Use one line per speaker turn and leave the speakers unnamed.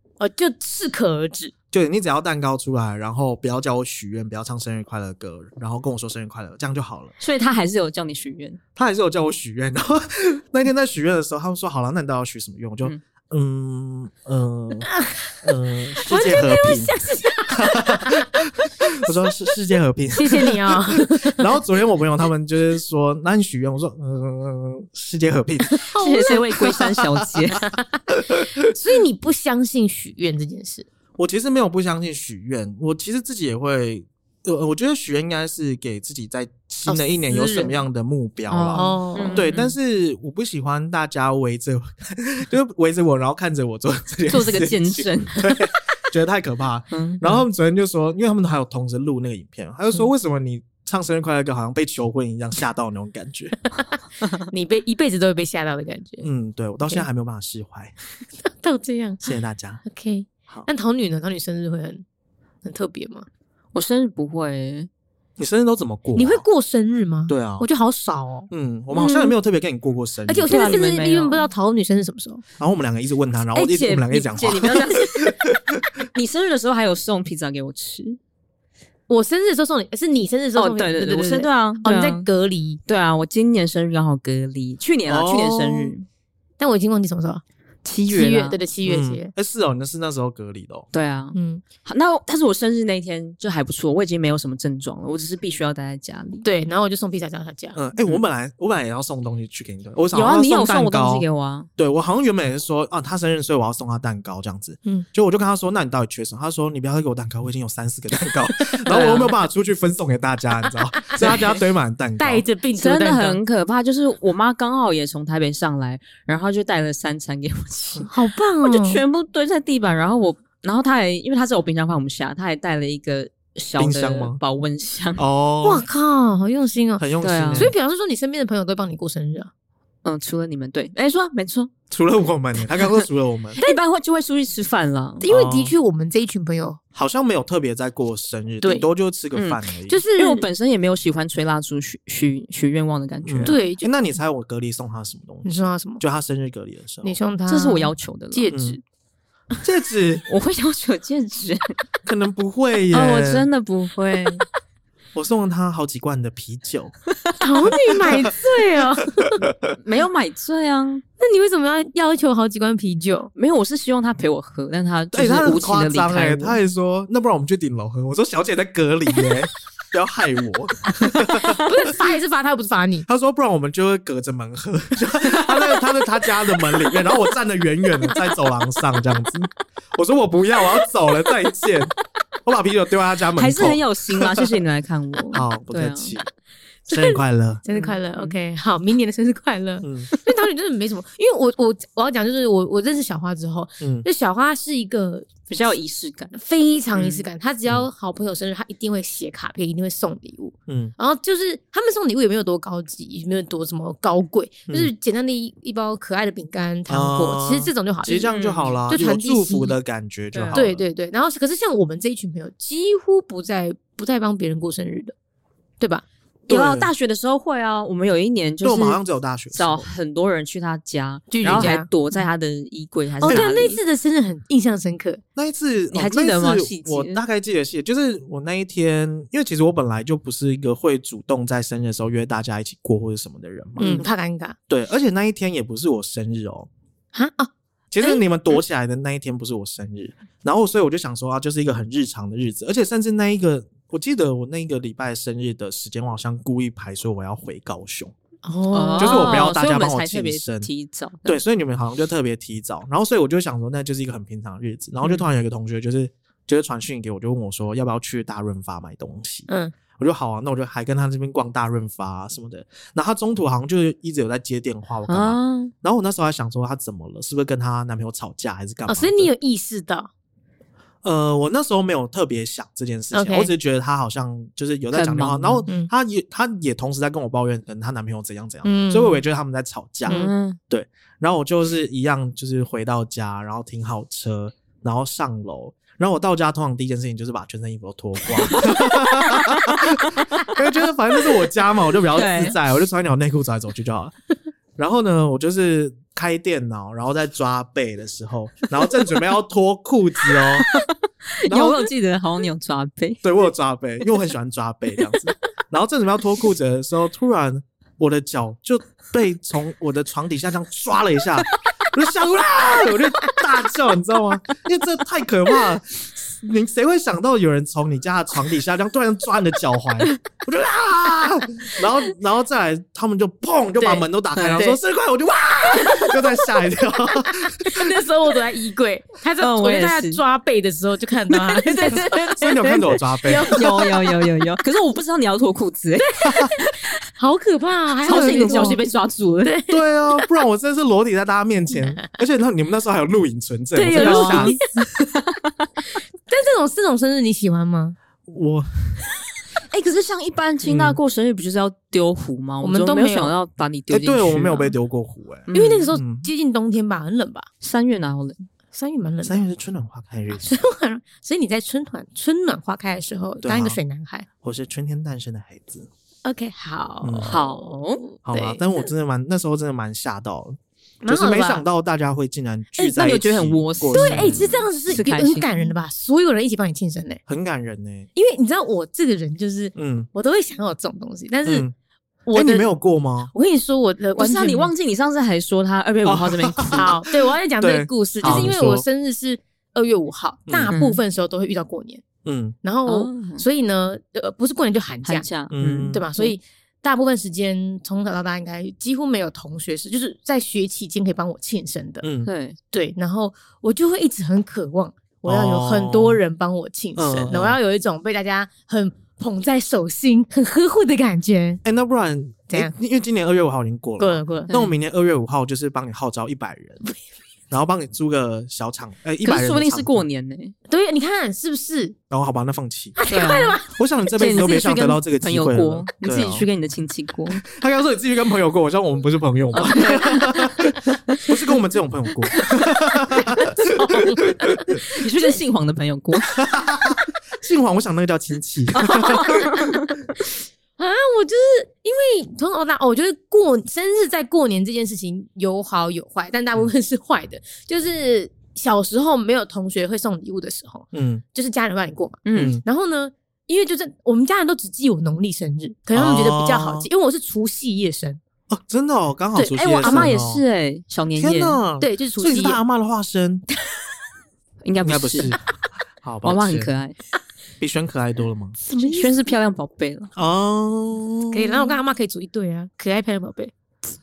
哦，就适可而止。
就你只要蛋糕出来，然后不要叫我许愿，不要唱生日快乐歌，然后跟我说生日快乐，这样就好了。
所以他还是有叫你许愿。
他还是有叫我许愿，然后 那一天在许愿的时候，他们说好了，那你到底要许什么愿？我就
嗯
嗯嗯嗯，世界和平。 我说世世界和平。
谢谢你哦，
然后昨天我朋友他们就是说，那你许愿，我说嗯，世界和平。
谢谢这位龟山小 姐。
所以你不相信许愿这件事，
我其实没有不相信许愿，我其实自己也会，呃，我觉得许愿应该是给自己在新的一年有什么样的目标啦。
哦，
嗯
对，但是我不喜欢大家围着我， 就是围着我，然后看着我做这件
做这个
事情
见证，
对，觉得太可怕。
嗯，
然后他们昨天就说，因为他们还有同时录那个影片，他就说为什么你唱生日快乐歌好像被求婚一样，吓到那种感 觉。
你被一辈子都会被吓到的感觉，
嗯，对我到现在还没有办法释怀，
到这样
谢谢大家。
，OK。
好
那桃女呢？桃女生日会很很特别吗？
我生日不会欸，
你生日都怎么过啊、
你会过生日吗？
对啊
我觉得好少哦。
嗯，我们好像也没有特别跟你过过生日，
而且我
对
现
啊
在甚
你
至
们没有
因为不知道桃女生是什么时候，
然后我们两个一直问他，然后我一直、
哎姐，
我们两个一
你
直讲话
姐，，你不要这样子。你生日的时候还有送披萨给我吃
我生日的时候送你，是你生日的时候
哦，
送你，
对对对，
对
我生对
对。
啊，
哦，
对
你
啊
在隔离，
对啊，我今年生日刚好隔离，去年啊，
哦
去年生日
但我已经忘记什么时候了。
七月
七月
啦
对对七月七
哎
月、，
诶是哦，那是那时候隔离的哦。
对啊，
嗯，
好那但是我生日那一天就还不错，我已经没有什么症状了，我只是必须要待在家里。
对，然后我就送披萨到他家，
嗯，哎、我本来我本来也要送东西去给你的，我想
有啊，
要
你有
蛋
送我东
糕
西给我啊？
对我好像原本也是说啊，他生日，所以我要送他蛋糕这样子。
嗯
嗯，就我就跟他说，那你到底缺什么？他说你不要再给我蛋糕，我已经有三四个蛋 糕，然后我又没有办法出去分送给大家，你知道，所以他家堆满蛋糕。
带着病毒
真的
蛋糕
很可怕，就是我妈刚好也从台北上来，然后就带了三餐给我吃，
好棒哦，
就全部堆在地板。然后我，然后她还因为她在我冰箱放不下，她还带了一个小
冰箱
的
吗
保温箱。
哦，
哇靠，好用心哦。
很用心、
对
欸
啊
所以表示说你身边的朋友都帮你过生日啊？
嗯，除了你们对，哎，说啊没错，
除了我们、欸他刚说除了我们，
一般会就会出去吃饭了。
因为的
哦
确我们这一群朋友
好像没有特别在过生日，
对嗯
顶多就吃个饭而已。
就
欸、
是
因为我本身也没有喜欢吹蜡烛许许许愿望的感觉啊，
嗯
对，就
那你猜我隔离送他什么东
你
西？
说他什么？
就他生日隔离的时候
你，送他，
这是我要求的了。嗯
戒指，
戒指
我会要求戒 指
可能不会 耶。
哦
啊，我真的不 会。
我送了他好几罐的啤酒，
好啊你买醉哦。
没有买醉啊，
那你为什么要要求好几罐啤酒？
没有，我是希望他陪我喝，但他就
对
是
哎他
无
很
情的
夸
离
张哎，
开
他
我。
还说那不然我们去顶楼喝。我说小姐在隔离耶、不要害我。
不是罚也是罚他，不是罚 你。
他说不然我们就会隔着门喝， 就他在他在他家的门里面，然后我站得远远的在走廊上这样子。我说我不要，我要走了，再见。我把啤酒丢在他家门口，
还是很有心啦，谢谢你来看我。
好，不
对
客
啊
气，生日快乐。
生日快乐、
嗯
o k 好，明年的生日快乐。
嗯
因为桃女真的没什么，因为我我我要讲就是我我认识小花之后，
嗯，
就小花是一个
比较有仪式感。
非常
嗯
仪式感，她只要好朋友生日，她一定会写卡片，一定会送礼物。
嗯，
然后就是他们送礼物也没有多高级，也没有多什么高贵，就是简单的一一包可爱的饼干、糖果，
哦
其实这种就好。
其实这样就好
嗯
啦，
就
有
传递
祝
心
福
意
的感觉
啊
就好了。
对对对，然后可是像我们这一群朋友，几乎不在不再帮别人过生日的，对吧？
有啊，
对
大学的时候会啊，我们有一年
就
就
我
是
们好像只有大学的时
找
候
很多人去他家，
去你
然后
家
还躲在他的衣柜还是
哦，对
哪，里
那次的生日很印象深刻。
那一次，
你
哦
还记得吗
那一次
细节
我大概记得细节，就是我那一天，因为其实我本来就不是一个会主动在生日的时候约大家一起过或者什么的人嘛。
嗯，怕尴尬
对，而且那一天也不是我生日哦。
啊啊！
其实你们
嗯
躲起来的那一天不是我生日，然后所以我就想说啊，就是一个很日常的日子，而且甚至那一个，我记得我那一个礼拜生日的时间，我好像故意排说我要回高雄。
嗯
哦，
就是我不要
哦
大
所以
家
我们
帮我
才特别
庆生
提早。
对，所以你们好像就特别提早，然后所以我就想说，那就是一个很平常的日子。然
嗯
后就突然有一个同学就是、就是传讯给我，就问我说要不要去大润发买东西。
嗯，
我就好啊，那我就还跟他这边逛大润发、啊、什么的。然后他中途好像就是一直有在接电话，我干嘛？
啊，
然后我那时候还想说他怎么了，是不是跟她男朋友吵架还是干嘛
哦，
的？
所以你有意识到
呃，我那时候没有特别想这件事情
OK
我只是觉得她好像就是有在讲电话，
很忙
然后
嗯
她也她也同时在跟我抱怨，可能她男朋友怎样怎样，
嗯
所以我也觉得他们在吵架。
嗯，
然后我就是一样，就是回到家，然后停好车，然后上楼。然后我到家，通常第一件事情就是把全身衣服都脱光， 因为觉得反正这是我家嘛，我就比较自在，我就穿一条内裤走来走去就好了。然后呢，我就是开电脑，然后在抓背的时候，然后正准备要脱裤子哦，然
有
后
我有记得好像你有抓 背，
对我有抓背，因为我很喜欢抓背这样子。然后正准备要脱裤子的时候，突然我的脚就被从我的床底下这样抓了一下，我就吓出啦，我就大叫，你知道吗？因为这太可怕了。你谁会想到有人从你家的床底下这样突然抓你的脚踝？我就啊，然后然后再来，他们就砰就把
对
门都打开，
嗯
然后
对
说生日快乐，我就哇，又再吓一跳。
那时候我躲在衣柜，他在
嗯
我
我也
在
是
他抓背的时候就看到他，对对 对，
所以你有看着我抓背？
有有有有有，可是我不知道你要脱裤子，哎
好可怕啊！还好
好险你
有
的脚是被抓住了。
对啊，不然我真的是裸体在大家面前，而且那你们那时候还有录影存证，
对
我真
有
的
录
吓
影但这种这种生日你喜欢吗？
我
哎，可是像一般清大过生日不就是要丢壶吗？
我
们
们都
没有
没有
想到把你丢
哎，
进去啊。
对我们没有被丢过湖哎，
嗯，
因为那个时候
嗯
接近冬天吧，很冷吧，
三月哪有冷？
三月蛮冷的。
三月是春暖花开日子，
所以你在春暖春暖花开的时候，
对啊
当一个水男孩。
我是春天诞生的孩子，
OK，好，
嗯
哦好，
好吗
对？
但我真的蛮那时候真的蛮吓到的，
蛮
就
好
是
的吧
没想到大家会竟然聚
哎那
在
你
一
有
起，
觉得很窝心
对
对，哎、其实这样子
是
是
开
很
心
感人的吧？所有人一起帮你庆生呢、
很感人呢。
因为你知道我这个人就是，
嗯
我都会想要有这种东西，但是
嗯，
我
哎，你
的
没有过吗？
我跟你说，我的
不
完
是啊，
全
你
没
忘记你上次还说他二
哦
月五号这 边哭，
好，对我要讲这个故事，
对
就是因为
好你
我
说
生日是二月五号，
嗯
大部分时候都会遇到过年，
嗯
然后、
哦
所以呢，呃，不是过年就寒假
寒，假，
嗯
嗯，
对吧？
嗯
所以大部分时间从小到大应该几乎没有同学是就是在学期间可以帮我庆生的，
嗯
对，
对，然后我就会一直很渴望我要有
哦
很多人帮我庆生，
嗯嗯嗯
我要有一种被大家很捧在手心、很呵护的感觉。
哎，那不然
怎样
哎因为今年二月五号已经过
过
了
了
嘛，
过了，
那我明年二月五号就是帮你号召一百 人，然后帮你租个小场，呃，一
可
百
是
人，
说不定是 过。年呢，
对，你看是不是？
然后好吧，那放弃。
太快了吧？
我想你这辈
姐
子
你
都
自
别
己去
想得
跟
到这个
朋
机
友
会
过
了，。
你
对
自
啊
己去跟你的亲戚 过，
他刚说你自己跟朋友过，我说我们不是朋友吗？
哦
不是跟我们这种朋友过，
你去跟姓黄的朋友过，
姓黄，我想那个叫亲 戚。
啊，我就是因为从小到大，哦我觉得过生日在过年这件事情有好有坏，但大部
嗯
分是坏的。就是小时候没有同学会送礼物的时候，
嗯
就是家人帮你过嘛。
嗯，
嗯
然后呢，因为就是我们家人都只记我农历生日，可能他们觉得比较好记，因为我是除夕夜生，
哦，真的哦，刚好
对
除夕
哎、
夜
我阿
生
妈也
哦
是。哎、小年
天
夜，
哪，，
对，就是除
嗯所以你
夕
是
夜
他。阿妈的化 身，
应该
应该
不
不
是
是。。 好，
娃
抱
娃
歉
很可，爱，
比轩可爱多了吗？
什么意
轩是漂亮宝贝 了。
哦，
可以，然后我跟阿妈可以组一对啊，可爱漂亮宝 贝。